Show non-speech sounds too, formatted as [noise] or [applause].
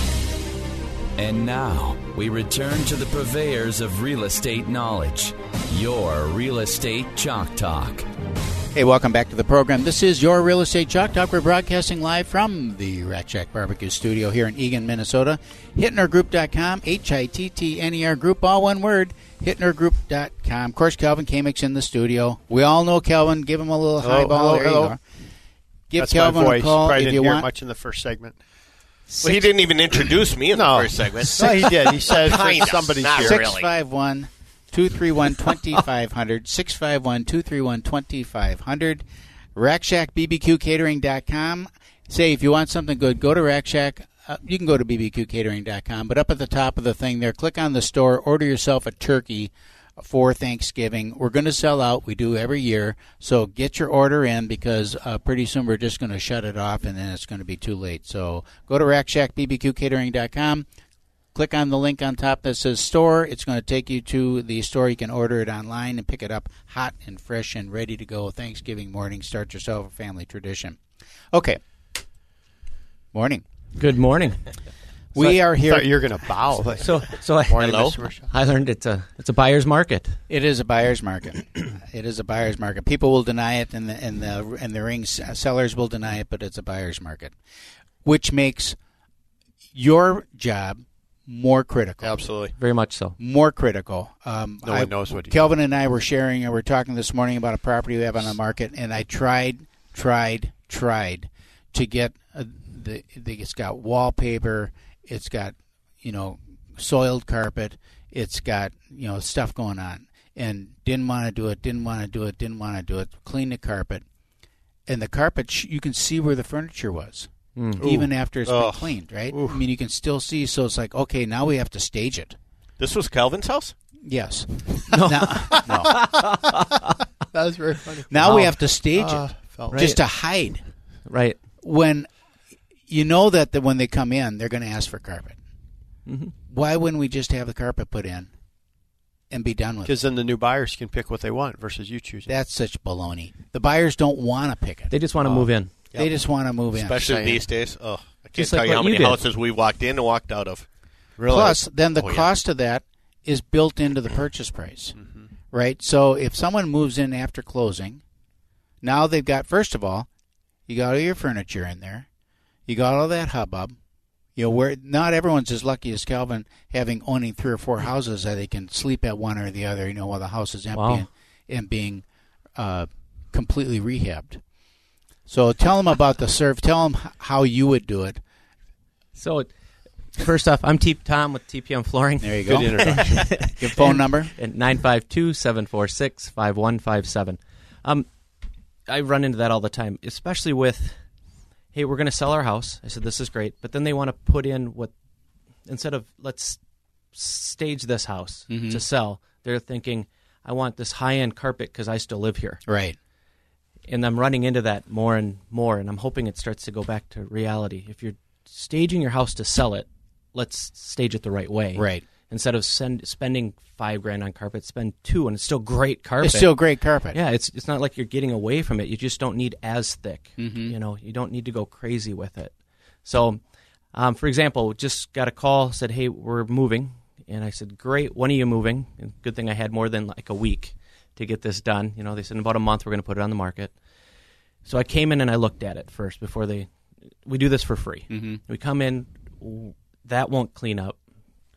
And now we return to the purveyors of real estate knowledge, your real estate chalk talk. Hey, welcome back to the program. This is your Real Estate Chalk Talk. We're broadcasting live from the Rat Shack Barbecue Studio here in Eagan, Minnesota. HittnerGroup.com, H I T T N E R Group, all one word, HittnerGroup.com. Of course, Calvin Kamick's in the studio. We all know Calvin. Give him a little Hello, highball. hello, there you hello. go. Give That's Calvin my voice. a call Probably if didn't you hear it want. much in the first segment. Well, he didn't even introduce me in No. the first segment. No, he did. He said Kinda. that somebody's Not here. really. 651 [laughs] 231 2500. 651 231 2500. RackShackBBQCatering.com. Say, if you want something good, go to Rack Shack. Uh, you can go to bbqcatering.com, but up at the top of the thing there, click on the store, order yourself a turkey for Thanksgiving. We're going to sell out. We do every year. So get your order in because uh, pretty soon we're just going to shut it off and then it's going to be too late. So go to RackShackBBQCatering.com click on the link on top that says store. It's going to take you to the store. You can order it online and pick it up hot and fresh and ready to go Thanksgiving morning. Start yourself a family tradition. Okay. Morning. Good morning. We are Thought here. you were going to bow. Like, So, so I, Morning, Hello. Mr. Marshall. I learned it's a it's a buyer's market. It is a buyer's market. It is a buyer's market. People will deny it, and the and the and the ring s- sellers will deny it, but it's a buyer's market, which makes your job more critical. Absolutely. Very much so. more critical. Um, No I- one knows what he- Kelvin and I were sharing and we are talking this morning about a property we have on the market, and I tried, tried, tried to get uh the, the. It's got wallpaper. It's got you know soiled carpet. It's got you know stuff going on, and didn't want to do it. Didn't want to do it. Didn't want to do it. Clean the carpet, and the carpet sh- you can see where the furniture was. Hmm. Even after it's been Ugh. cleaned, right? I mean, you can still see. So it's like, okay, now we have to stage it. This was Calvin's house? Yes. [laughs] No. Now, [laughs] That was very funny. Uh, now we have to stage it felt just to hide. Right. When you know that the, when they come in, they're going to ask for carpet. Mm-hmm. Why wouldn't we just have the carpet put in and be done with it? Because then the new buyers can pick what they want versus you choosing. That's such baloney. The buyers don't want to pick it. They just want to move in. They just want to move in. Especially Diane. these days. Oh, I can't Just tell like you how what you many did. houses we walked in and walked out of. really? Plus, then the Oh, yeah. cost of that is built into the purchase price, right? So if someone moves in after closing, now they've got first of all, you got all your furniture in there, you got all that hubbub. You know, where not everyone's as lucky as Calvin, having owning three or four houses that they can sleep at one or the other. You know, while the house is empty Wow. and, and being uh, completely rehabbed. So tell them about the serve. Tell them how you would do it. So, first off, I'm T- Tom with TPM Flooring. There you Good go. introduction. Your phone number. [laughs] at 952-746-5157. Um, I run into that all the time, especially with, hey, we're going to sell our house. I said, this is great. But then they want to put in what, instead of let's stage this house to sell, they're thinking, I want this high-end carpet because I still live here. Right. And I'm running into that more and more, and I'm hoping it starts to go back to reality. If you're staging your house to sell it, let's stage it the right way Right. instead of send, spending five grand on carpet, spend two, and it's still great carpet. It's still great carpet. yeah. It's it's not like you're getting away from it. You just don't need as thick. You know, you don't need to go crazy with it. So, um, for example, just got a call said, "Hey, we're moving," and I said, "Great, when are you moving?" And good thing I had more than like a week to get this done. You know, they said in about a month we're going to put it on the market. So I came in and I looked at it first before they. We do this for free. We come in, w- that won't clean up.